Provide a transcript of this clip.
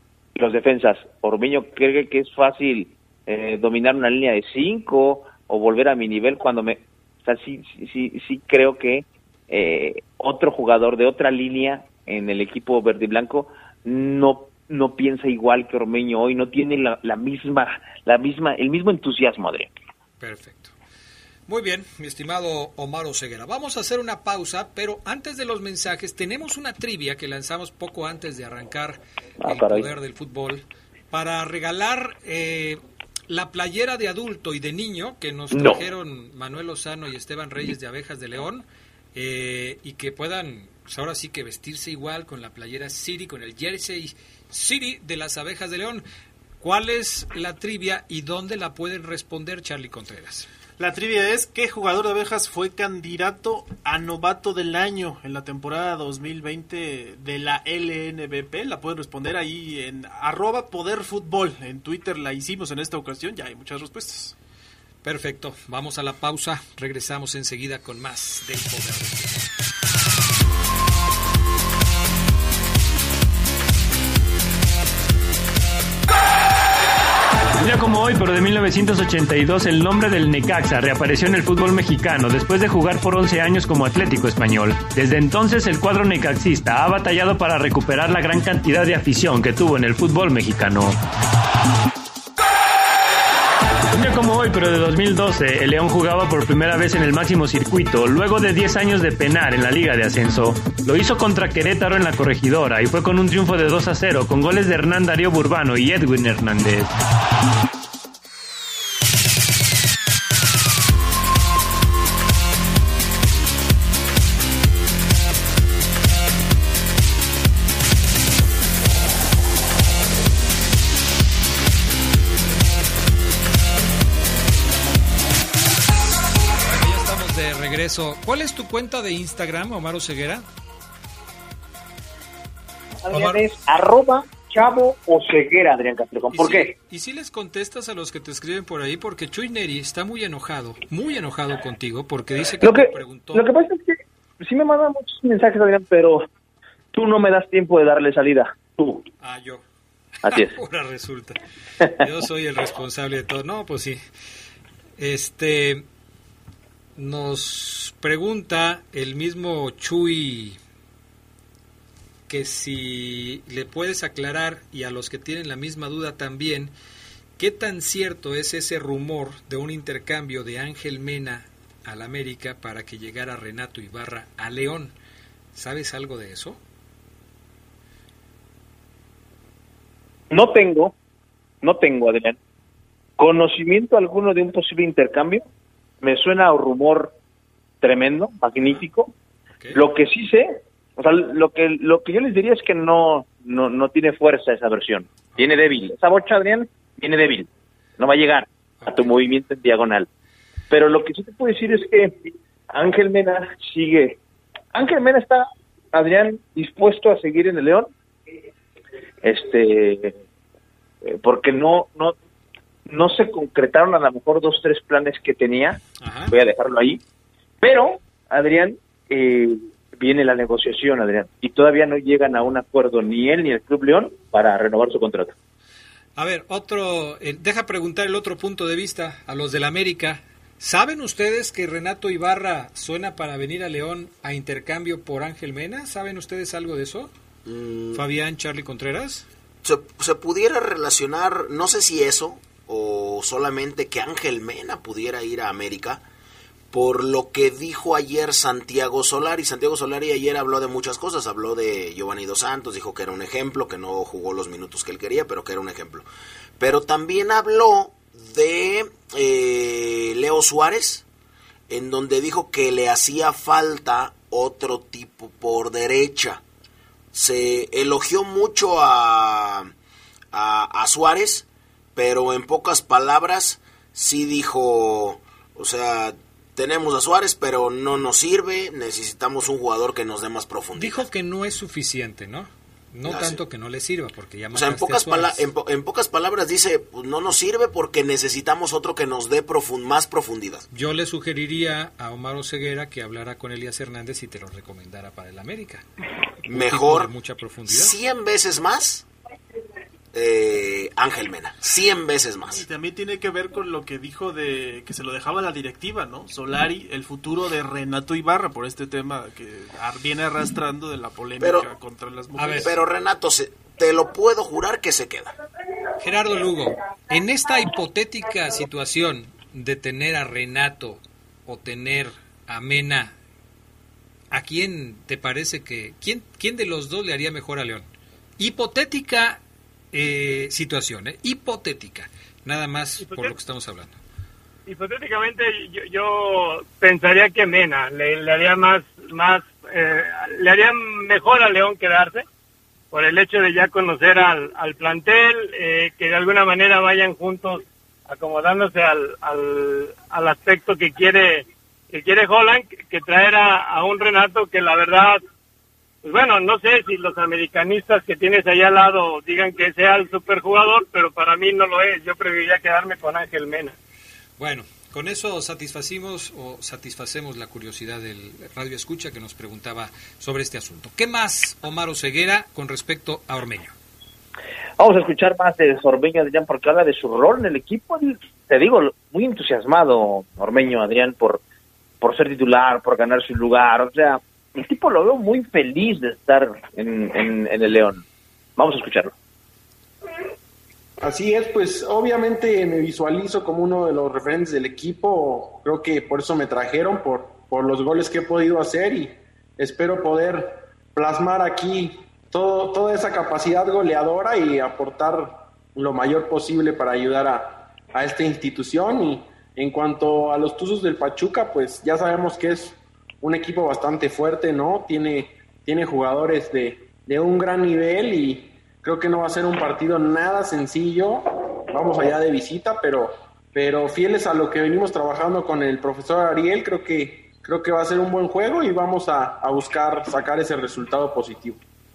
Los defensas, Ormeño cree que es fácil eh, dominar una línea de cinco o volver a mi nivel cuando me... O sea, sí, sí, sí creo que eh, otro jugador de otra línea en el equipo verde y blanco no no piensa igual que Ormeño hoy, no tiene la, la misma, la misma, el mismo entusiasmo, Adrián. Perfecto. Muy bien, mi estimado Omar Oseguera. Vamos a hacer una pausa, pero antes de los mensajes, tenemos una trivia que lanzamos poco antes de arrancar ah, el poder del fútbol para regalar eh, la playera de adulto y de niño que nos trajeron Manuel Lozano y Esteban Reyes de Abejas de León eh, y que puedan, pues ahora sí que vestirse igual con la playera City, con el jersey City de las Abejas de León. ¿Cuál es la trivia y dónde la pueden responder, Charlie Contreras? La trivia es ¿qué jugador de abejas fue candidato a novato del año en la temporada 2020 de la LNBP? La pueden responder ahí en arroba poderfutbol. En Twitter la hicimos en esta ocasión, ya hay muchas respuestas. Perfecto, vamos a la pausa, regresamos enseguida con más del poder. Ya como hoy, pero de 1982, el nombre del Necaxa reapareció en el fútbol mexicano después de jugar por 11 años como Atlético Español. Desde entonces, el cuadro necaxista ha batallado para recuperar la gran cantidad de afición que tuvo en el fútbol mexicano hoy, pero de 2012, el León jugaba por primera vez en el máximo circuito, luego de 10 años de penar en la Liga de Ascenso. Lo hizo contra Querétaro en la corregidora y fue con un triunfo de 2 a 0, con goles de Hernán Darío Burbano y Edwin Hernández. ¿Cuál es tu cuenta de Instagram, Omar Ceguera? Es arroba chavo o ceguera, Adrián Castrejón. ¿Por qué? Y si les contestas a los que te escriben por ahí, porque Chuy Neri está muy enojado, muy enojado contigo, porque dice que, lo que preguntó... Lo que pasa es que sí me mandan muchos mensajes, Adrián, pero tú no me das tiempo de darle salida. Tú. Ah, yo. Así es. Ahora resulta. Yo soy el responsable de todo. No, pues sí. Este, nos pregunta el mismo Chuy que si le puedes aclarar y a los que tienen la misma duda también, ¿qué tan cierto es ese rumor de un intercambio de Ángel Mena al América para que llegara Renato Ibarra a León? ¿Sabes algo de eso? No tengo, no tengo, Adrián, conocimiento alguno de un posible intercambio me suena a rumor tremendo, magnífico. Lo que sí sé, o sea, lo que, lo que yo les diría es que no, no, no tiene fuerza esa versión. Tiene débil. Esa bocha, Adrián, tiene débil. No va a llegar a tu movimiento en diagonal. Pero lo que sí te puedo decir es que Ángel Mena sigue. Ángel Mena está, Adrián, dispuesto a seguir en el León. Este, eh, porque no, no, no se concretaron a lo mejor dos, tres planes que tenía, voy a dejarlo ahí, pero Adrián, eh, viene la negociación, Adrián, y todavía no llegan a un acuerdo ni él ni el Club León para renovar su contrato. A ver, otro, eh, deja preguntar el otro punto de vista a los del América. ¿Saben ustedes que Renato Ibarra suena para venir a León a intercambio por Ángel Mena? ¿Saben ustedes algo de eso? Mm. Fabián, Charlie Contreras. se, pudiera relacionar, no sé si eso, o solamente que Ángel Mena pudiera ir a América, por lo que dijo ayer Santiago Solari. Santiago Solari ayer habló de muchas cosas, habló de Giovanni Dos Santos, dijo que era un ejemplo, que no jugó los minutos que él quería, pero que era un ejemplo. Pero también habló de eh, Leo Suárez, en donde dijo que le hacía falta otro tipo por derecha. Se elogió mucho a, a, a Suárez, pero en pocas palabras sí dijo, o sea, tenemos a Suárez, pero no nos sirve, necesitamos un jugador que nos dé más profundidad. Dijo que no es suficiente, ¿no? No tanto que no le sirva, porque ya O sea, en pocas, en, pocas palabras dice, pues no nos sirve porque necesitamos otro que nos dé más profundidad. Yo le sugeriría a Omar Oseguera que hablara con Elías Hernández y te lo recomendara para el América. Mejor, mucha profundidad. 100 veces más eh, Ángel Mena, 100 veces más. Y también tiene que ver con lo que dijo de que se lo dejaba la directiva, ¿no? Solari, el futuro de Renato Ibarra por este tema que viene arrastrando de la polémica contra las mujeres. pero Renato, te lo puedo jurar que se queda. Gerardo Lugo, en esta hipotética situación de tener a Renato o tener a Mena, ¿a quién te parece que quién quién de los dos le haría mejor a León? Hipotética eh, situación, eh, hipotética, nada más por lo que estamos hablando. Hipotéticamente yo, pensaría que Mena le, haría más, más eh, le haría mejor a León quedarse por el hecho de ya conocer al, al plantel, eh, que de alguna manera vayan juntos acomodándose al, al, al aspecto que quiere que quiere Holland, que traer a un Renato que la verdad pues bueno, no sé si los americanistas que tienes allá al lado digan que sea el superjugador, pero para mí no lo es. Yo preferiría quedarme con Ángel Mena. Bueno, con eso satisfacimos o satisfacemos la curiosidad del radio escucha que nos preguntaba sobre este asunto. ¿Qué más, Omar Oseguera, con respecto a Ormeño? Vamos a escuchar más de Ormeño, Adrián, porque habla de su rol en el equipo. Te digo, muy entusiasmado Ormeño, Adrián, por, por ser titular, por ganar su lugar. O sea, el tipo lo veo muy feliz de estar en, el León. Vamos a escucharlo. Así es, pues obviamente me visualizo como uno de los referentes del equipo, creo que por eso me trajeron, por, por los goles que he podido hacer y espero poder plasmar aquí todo, toda esa capacidad goleadora y aportar lo mayor posible para ayudar a, a esta institución. Y en cuanto a los Tuzos del Pachuca, pues ya sabemos que es un equipo bastante fuerte, ¿no? Tiene, tiene jugadores de, de un gran nivel y Creo que no va a ser un partido nada sencillo. Vamos allá de visita, pero, pero fieles a lo que venimos trabajando con el profesor Ariel, creo que, creo que va a ser un buen juego y vamos a, buscar sacar ese resultado positivo.